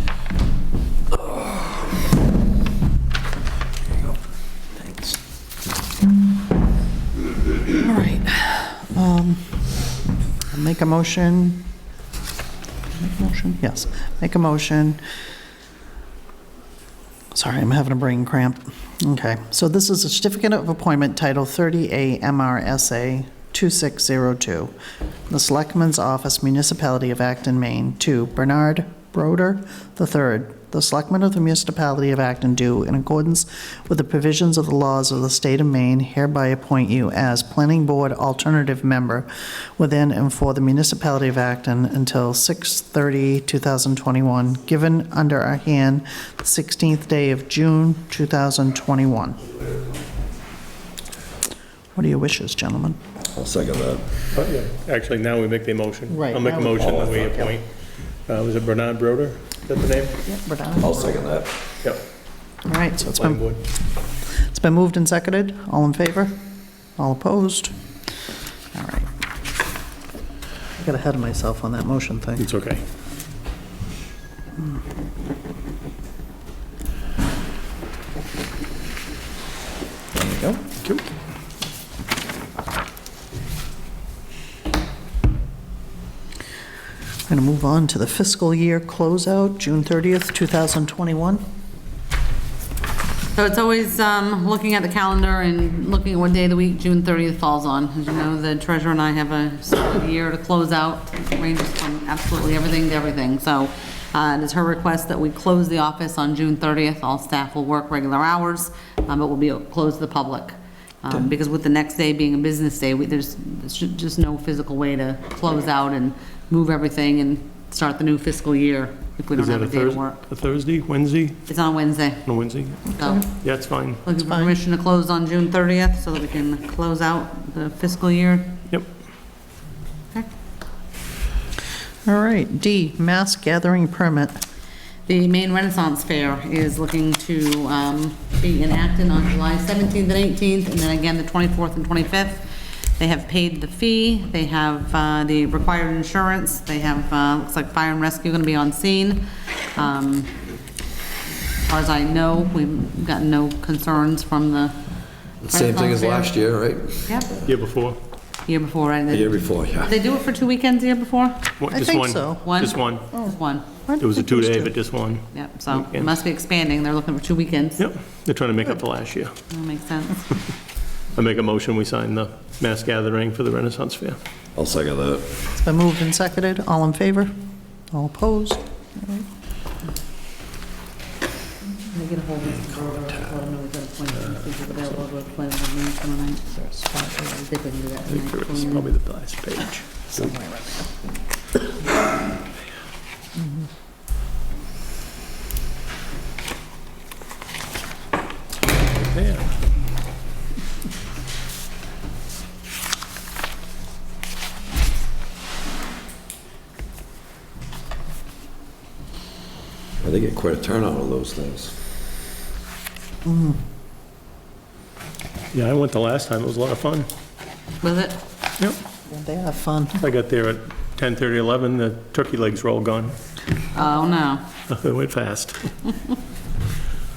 All right. Um, Make a motion. Make a Motion, yes. Make a motion. Sorry, I'm having a brain cramp. Okay, so this is a certificate of appointment, Title 30A MRSA 2602, the Selectman's Office, Municipality of Acton, Maine, to Bernard Broder III, the Selectman of the Municipality of Acton, do in accordance with the provisions of the laws of the state of Maine, hereby appoint you as Planning Board Alternative Member within and for the Municipality of Acton until 6/30/2021, given under our hand the 16th day of June 2021. What are your wishes, gentlemen? I'll second that. Oh, yeah. Actually, now we make the motion. Right, I'll make a now we- motion that we appoint, uh, was it Bernard Broder? Is that the name? I'll second that. Yep. All right, so it's Planning been, board. it's been moved and seconded. All in favor? All opposed? All right. I got ahead of myself on that motion thing. It's okay. There you go. Going to move on to the fiscal year closeout, June 30th, 2021. So it's always um, looking at the calendar and looking at what day of the week June 30th falls on. As you know, the treasurer and I have a sort of year to close out, ranges from absolutely everything to everything. So uh, it is her request that we close the office on June 30th. All staff will work regular hours, um, but will be closed to the public. Um, Because with the next day being a business day, we- there's there's ju- just no physical way to close out and move everything and start the new fiscal year if we Is don't have that a a day to Thursday, work. a Thursday, Wednesday? It's on Wednesday, No, Wednesday? so. Yeah, it's fine. Looking for permission to close on June 30th so that we can close out the fiscal year. Yep. All right, D, mass gathering permit. The Maine Renaissance Fair is looking to um, be in Acton on July 17th and 18th, and then again the 24th and 25th. They have paid the fee, they have uh, the required insurance, they have, uh, looks like fire and rescue going to be on scene. Um, As far as I know, we've gotten no concerns from the. Same thing Renaissance as Fair. last year, right? Yep, Year before? year before, right? The year before, yeah. They do it for two weekends the year before? What- I just think one? so. One? Just one. Just one, It was a two-day, but just one. yep, so it Weekends. must be expanding, they're looking for two weekends. Yep, they're trying to make up for last year. That makes sense. I make a motion, we sign the mass gathering for the Renaissance Fair. I'll second that. It's been moved and seconded. All in favor? All opposed? All right. Can I get a hold of Mr. Broder, let him know we've got appointments, he's available to plan with me tomorrow night. They couldn't do that I think tonight. It's probably the last page. Yeah. Well, They get quite a turnout on those things. Yeah, I went the last time, it was a lot of fun. Was it? Yep. They have fun. I got there at 10:30, 11, the turkey legs were all gone. Oh, no. It went fast.